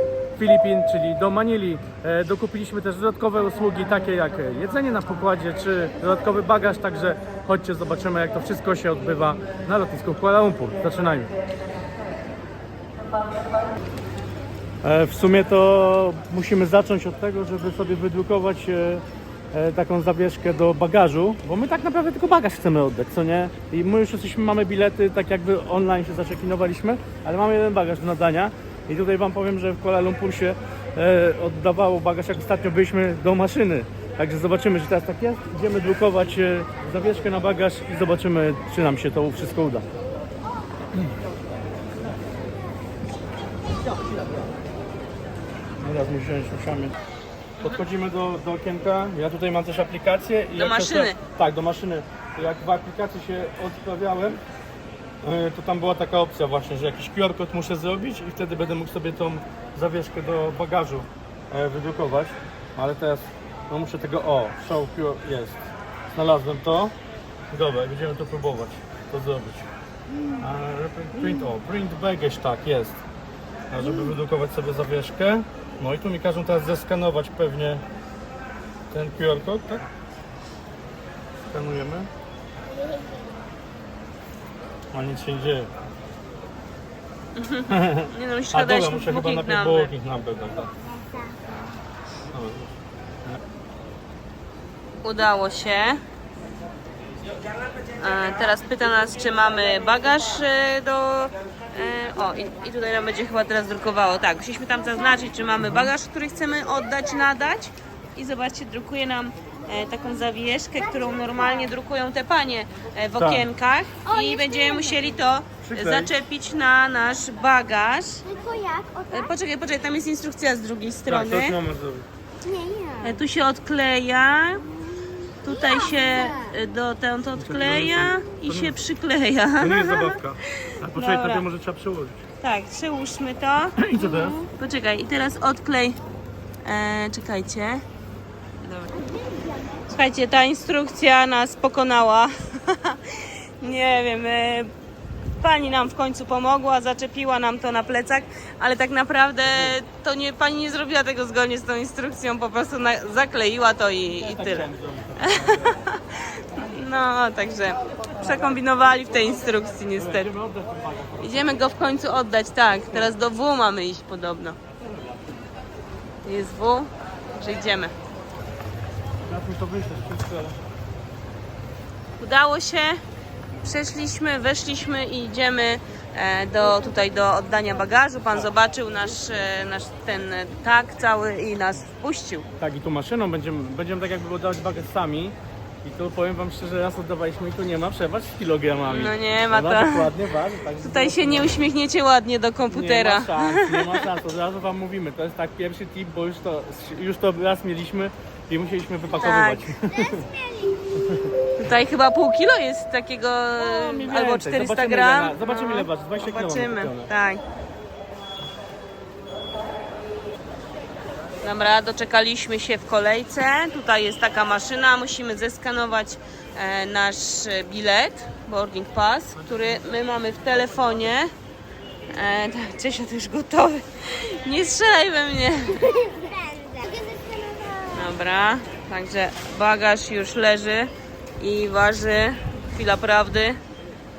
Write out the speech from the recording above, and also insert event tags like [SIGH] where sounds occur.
Filipin, czyli do Manili. E, Dokupiliśmy też dodatkowe usługi, takie jak jedzenie na pokładzie, czy dodatkowy bagaż, także chodźcie, zobaczymy, jak to wszystko się odbywa na lotnisku Kuala Lumpur. Zaczynajmy. E, W sumie to musimy zacząć od tego, żeby sobie wydrukować e, e, taką zawieszkę do bagażu, bo my tak naprawdę tylko bagaż chcemy oddać, co nie? I my już jesteśmy, mamy bilety, tak jakby online się zaczekinowaliśmy, ale mamy jeden bagaż do nadania i tutaj Wam powiem, że w Kuala Lumpur się oddawało bagaż, jak ostatnio byliśmy do maszyny. Także zobaczymy, czy teraz tak jest. Idziemy drukować zawieszkę na bagaż i zobaczymy, czy nam się to wszystko uda. Teraz musiałem, musiałem. Podchodzimy do, do okienka. Ja tutaj mam też aplikację. I Do jak maszyny. Się, tak, do maszyny. Jak w aplikacji się odprawiałem, e, to tam była taka opcja właśnie, że jakiś QR kod muszę zrobić i wtedy będę mógł sobie tą zawieszkę do bagażu e, wydrukować. Ale teraz no muszę tego o, show QR jest. Znalazłem to. Dobra, będziemy to próbować to zrobić. A, print o, print baggage tak jest. A żeby wydrukować sobie zawieszkę. No i tu mi każą teraz zeskanować pewnie ten QR kod, tak? Skanujemy. A nic się nie dzieje. Nie no, [LAUGHS] A dać dobra, muszę chyba number. booking number tak. Dobra. Udało się. E, Teraz pyta nas, czy mamy bagaż e, do... e, O, i, i tutaj nam będzie chyba teraz drukowało. Tak, musieliśmy tam zaznaczyć, czy mamy bagaż, który chcemy oddać, nadać. I zobaczcie, drukuje nam e, taką zawieszkę, którą normalnie drukują te panie e, w Tak. okienkach. I będziemy musieli to Przykleić. zaczepić na nasz bagaż. Tylko jak? O E, tak? Poczekaj, poczekaj, tam jest instrukcja z drugiej Tak, strony. to już mamy zrobić. Nie, nie. E, Tu się odkleja, tutaj się e, do ten to odkleja i się przykleja. To nie jest [LAUGHS] zabawka. A poczekaj, Dobra. to może trzeba przełożyć. Tak, przełóżmy to. [CLEARS THROAT] I co teraz? Poczekaj, i teraz odklej. E, czekajcie. Dobra. Słuchajcie, ta instrukcja nas pokonała. [LAUGHS] Nie wiem, e, pani nam w końcu pomogła, zaczepiła nam to na plecach, ale tak naprawdę to nie, pani nie zrobiła tego zgodnie z tą instrukcją, po prostu na, zakleiła to i, i Tak tyle. [LAUGHS] No, także przekombinowali w tej instrukcji niestety. Idziemy go w końcu oddać, tak. Teraz do W mamy iść podobno. Jest W, że idziemy. Udało się, przeszliśmy, weszliśmy i idziemy e, do, tutaj do oddania bagażu. Pan zobaczył nasz, e, nasz ten e, tak cały i nas wpuścił. Tak, i tu maszyną będziemy, będziemy tak jakby oddawać bagaż sami. I tu powiem wam szczerze, raz oddawaliśmy i tu nie ma przeważ z kilogramami. No nie ma to. dokładnie waży. Tak, Tutaj się nie uśmiechniecie ładnie do Nie komputera. ma szans, nie ma szans, od razu wam mówimy. To jest tak pierwszy tip, bo już to, już to raz mieliśmy i musieliśmy wypakowywać. [LAUGHS] Tutaj chyba pół kilo jest takiego, No, mniej albo więcej. 400 Zobaczymy, gram. na- zobaczymy, ile waży. 20 kilo mamy Zobaczymy, kupione. tak. Dobra, doczekaliśmy się w kolejce. Tutaj jest taka maszyna, musimy zeskanować e, nasz e, bilet, boarding pass, który my mamy w telefonie. E, [LAUGHS] tak, Czesio to już gotowy. Nie strzelaj we mnie. Będę. Dobra, także bagaż już leży i waży, chwila prawdy,